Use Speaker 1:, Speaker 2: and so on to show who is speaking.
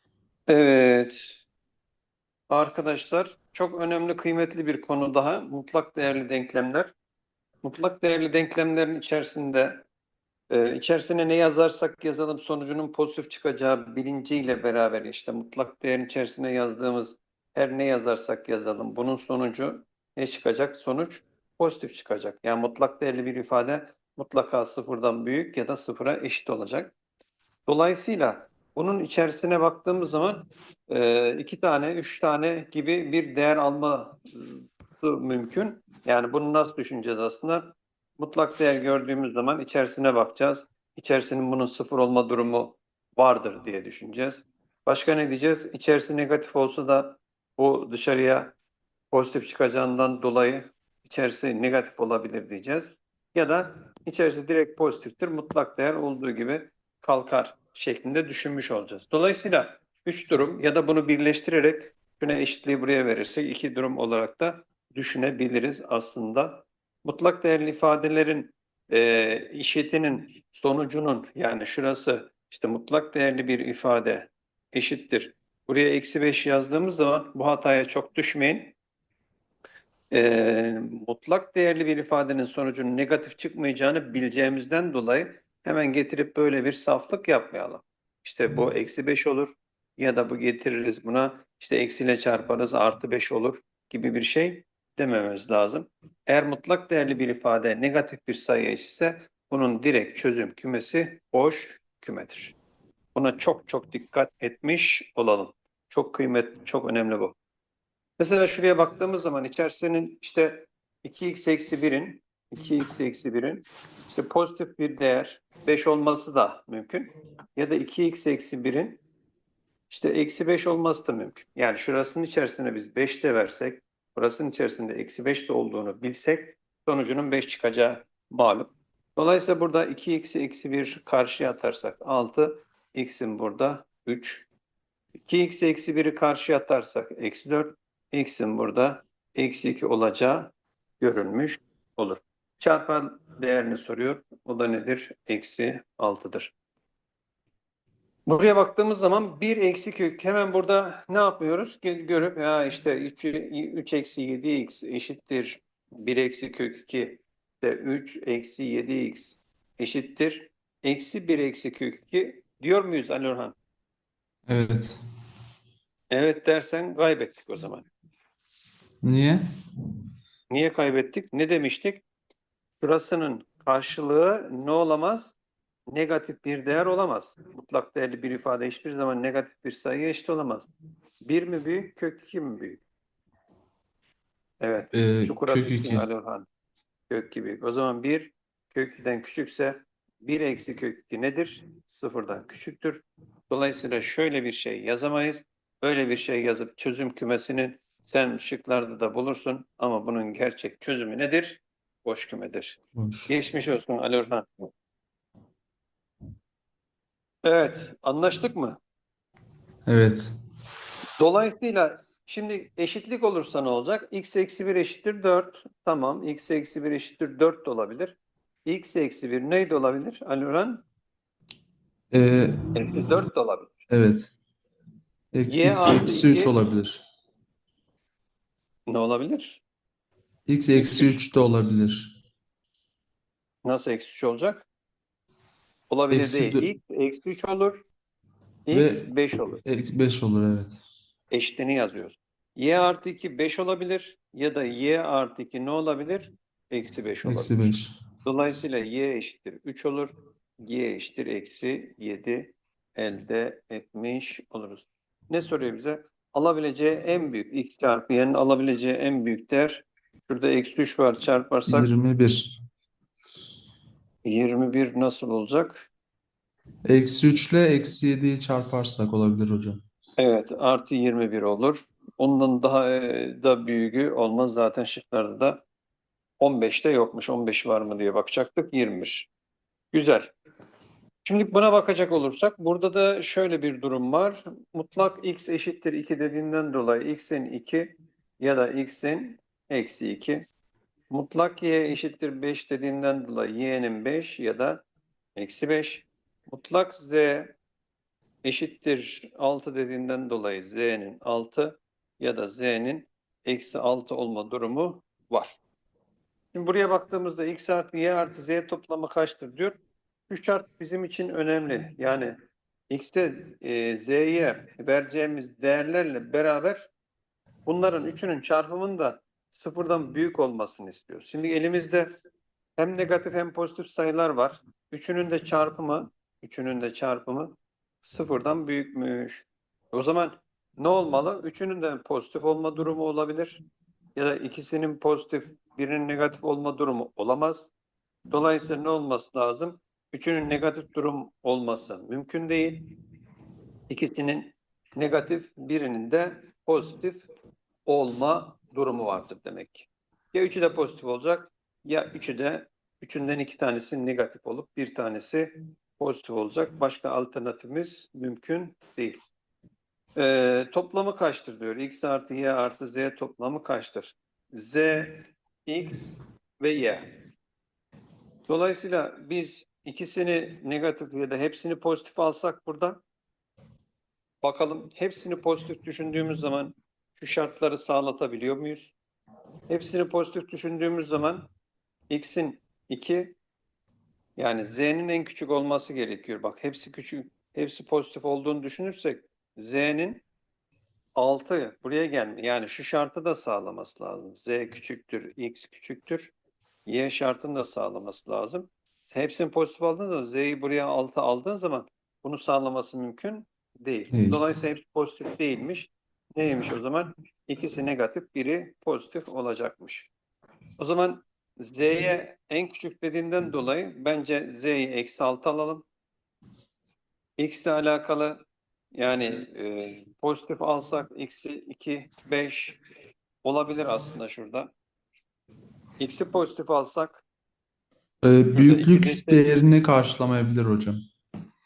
Speaker 1: Evet, arkadaşlar çok önemli, kıymetli bir konu daha. Mutlak değerli denklemler. Mutlak değerli denklemlerin içerisinde e, içerisine ne yazarsak yazalım sonucunun pozitif çıkacağı bilinciyle beraber işte mutlak değerin içerisine yazdığımız her ne yazarsak yazalım bunun sonucu ne çıkacak? Sonuç pozitif çıkacak. Yani mutlak değerli bir ifade mutlaka sıfırdan büyük ya da sıfıra eşit olacak. Dolayısıyla bunun içerisine baktığımız zaman e, iki tane, üç tane gibi bir değer alması mümkün. Yani bunu nasıl düşüneceğiz aslında? Mutlak değer gördüğümüz zaman içerisine bakacağız. İçerisinin bunun sıfır olma durumu vardır diye düşüneceğiz. Başka ne diyeceğiz? İçerisi negatif olsa da bu dışarıya pozitif çıkacağından dolayı içerisi negatif olabilir diyeceğiz. Ya da içerisi direkt pozitiftir. Mutlak değer olduğu gibi kalkar şeklinde düşünmüş olacağız. Dolayısıyla üç durum ya da bunu birleştirerek şuna eşitliği buraya verirsek iki durum olarak da düşünebiliriz aslında. Mutlak değerli ifadelerin e, işitinin sonucunun yani şurası işte mutlak değerli bir ifade eşittir. Buraya eksi 5 yazdığımız zaman bu hataya çok düşmeyin. E, mutlak değerli bir ifadenin sonucunun negatif çıkmayacağını bileceğimizden dolayı hemen getirip böyle bir saflık yapmayalım. İşte bu eksi 5 olur ya da bu getiririz buna işte eksiyle çarparız artı 5 olur gibi bir şey demememiz lazım. Eğer mutlak değerli bir ifade negatif bir sayı ise bunun direkt çözüm kümesi boş kümedir. Buna çok çok dikkat etmiş olalım. Çok kıymet, çok önemli bu. Mesela şuraya baktığımız zaman içerisinin işte 2x eksi 1'in 2x eksi 1'in işte pozitif bir değer 5 olması da mümkün. Ya da 2x eksi 1'in işte eksi 5 olması da mümkün. Yani şurasının içerisine biz 5 de versek, burasının içerisinde eksi 5 de olduğunu bilsek sonucunun 5 çıkacağı malum. Dolayısıyla burada 2x eksi 1 karşıya atarsak 6, x'in burada 3. 2x eksi 1'i karşıya atarsak eksi 4, x'in burada eksi 2 olacağı görülmüş olur. Çarpan değerini soruyor. O da nedir? Eksi 6'dır. Buraya baktığımız zaman 1 eksi kök hemen burada ne yapıyoruz? Görüp ya işte 3, 3 eksi 7x eşittir 1 eksi kök 2 de 3 eksi 7x eşittir eksi 1 eksi kök 2 diyor muyuz Ali Orhan?
Speaker 2: Evet.
Speaker 1: Evet dersen kaybettik o zaman.
Speaker 2: Niye?
Speaker 1: Niye kaybettik? Ne demiştik? Şurasının karşılığı ne olamaz? Negatif bir değer olamaz. Mutlak değerli bir ifade hiçbir zaman negatif bir sayıya eşit olamaz. Bir mi büyük, kök iki mi büyük? Evet.
Speaker 2: Ee,
Speaker 1: Çukura
Speaker 2: kök iki.
Speaker 1: Ali Orhan. Kök iki büyük. O zaman bir kök 2'den küçükse bir eksi kök 2 nedir? Sıfırdan küçüktür. Dolayısıyla şöyle bir şey yazamayız. Öyle bir şey yazıp çözüm kümesinin sen şıklarda da bulursun ama bunun gerçek çözümü nedir? Boş kümedir.
Speaker 2: Boş.
Speaker 1: Geçmiş olsun Ali Orhan. Evet, anlaştık mı?
Speaker 2: Evet.
Speaker 1: Dolayısıyla şimdi eşitlik olursa ne olacak? x eksi 1 eşittir 4. Tamam, x eksi 1 eşittir 4 de olabilir. x eksi 1 neydi olabilir Ali Orhan?
Speaker 2: Ee,
Speaker 1: Eksi 4 de olabilir.
Speaker 2: evet. Ek-
Speaker 1: Y
Speaker 2: X
Speaker 1: artı
Speaker 2: eksi 3
Speaker 1: iki.
Speaker 2: olabilir.
Speaker 1: Ne olabilir?
Speaker 2: X eksi 3 de olabilir.
Speaker 1: Nasıl eksi 3 olacak? Olabilir
Speaker 2: Eksi
Speaker 1: değil.
Speaker 2: dö-
Speaker 1: x eksi 3 olur. x
Speaker 2: Ve-
Speaker 1: 5 olur.
Speaker 2: Eksi 5 olur evet.
Speaker 1: Eşitini yazıyoruz. y artı 2 5 olabilir ya da y artı 2 ne olabilir? Eksi 5 olabilir.
Speaker 2: Eksi 5.
Speaker 1: Dolayısıyla y eşittir 3 olur. y eşittir eksi 7 elde etmiş oluruz. Ne soruyor bize? Alabileceği en büyük x çarpı y'nin alabileceği en büyük değer şurada eksi 3 var çarparsak
Speaker 2: 21.
Speaker 1: 21 nasıl olacak?
Speaker 2: Eksi 3 ile eksi 7'yi çarparsak olabilir hocam.
Speaker 1: Evet artı 21 olur. Ondan daha e, da büyüğü olmaz zaten şıklarda da 15'te yokmuş. 15 var mı diye bakacaktık. 20'miş. Güzel. Şimdi buna bakacak olursak burada da şöyle bir durum var. Mutlak x eşittir 2 dediğinden dolayı x'in 2 ya da x'in eksi 2. Mutlak y eşittir 5 dediğinden dolayı y'nin 5 ya da eksi 5. mutlak z eşittir 6 dediğinden dolayı z'nin 6 ya da z'nin eksi 6 olma durumu var. Şimdi buraya baktığımızda x artı y artı z toplamı kaçtır diyor. Şu şart bizim için önemli. Yani x'e e, z'ye vereceğimiz değerlerle beraber bunların üçünün çarpımının da sıfırdan büyük olmasını istiyor. Şimdi elimizde hem negatif hem pozitif sayılar var. Üçünün de çarpımı, üçünün de çarpımı sıfırdan büyükmüş. O zaman ne olmalı? Üçünün de pozitif olma durumu olabilir. Ya da ikisinin pozitif, birinin negatif olma durumu olamaz. Dolayısıyla ne olması lazım? Üçünün negatif durum olması mümkün değil. İkisinin negatif, birinin de pozitif olma durumu vardır demek ki. Ya üçü de pozitif olacak ya üçü de üçünden iki tanesi negatif olup bir tanesi pozitif olacak. Başka alternatifimiz mümkün değil. Ee, toplamı kaçtır diyor. X artı Y artı Z toplamı kaçtır? Z, X ve Y. Dolayısıyla biz ikisini negatif ya da hepsini pozitif alsak burada bakalım hepsini pozitif düşündüğümüz zaman şu şartları sağlatabiliyor muyuz? Hepsini pozitif düşündüğümüz zaman x'in 2 yani z'nin en küçük olması gerekiyor. Bak hepsi küçük, hepsi pozitif olduğunu düşünürsek z'nin 6 buraya gelme. Yani şu şartı da sağlaması lazım. z küçüktür, x küçüktür. y şartını da sağlaması lazım. Hepsini pozitif aldığın zaman z'yi buraya 6 aldığın zaman bunu sağlaması mümkün değil.
Speaker 2: Değil.
Speaker 1: Dolayısıyla hepsi pozitif değilmiş. Neymiş o zaman? İkisi negatif, biri pozitif olacakmış. O zaman z'ye en küçük dediğinden dolayı bence z'yi eksi 6 alalım. x ile alakalı yani e, pozitif alsak x'i 2, 5 olabilir aslında şurada. x'i pozitif alsak
Speaker 2: Ee, büyüklük
Speaker 1: ikisi-
Speaker 2: değerini karşılamayabilir hocam.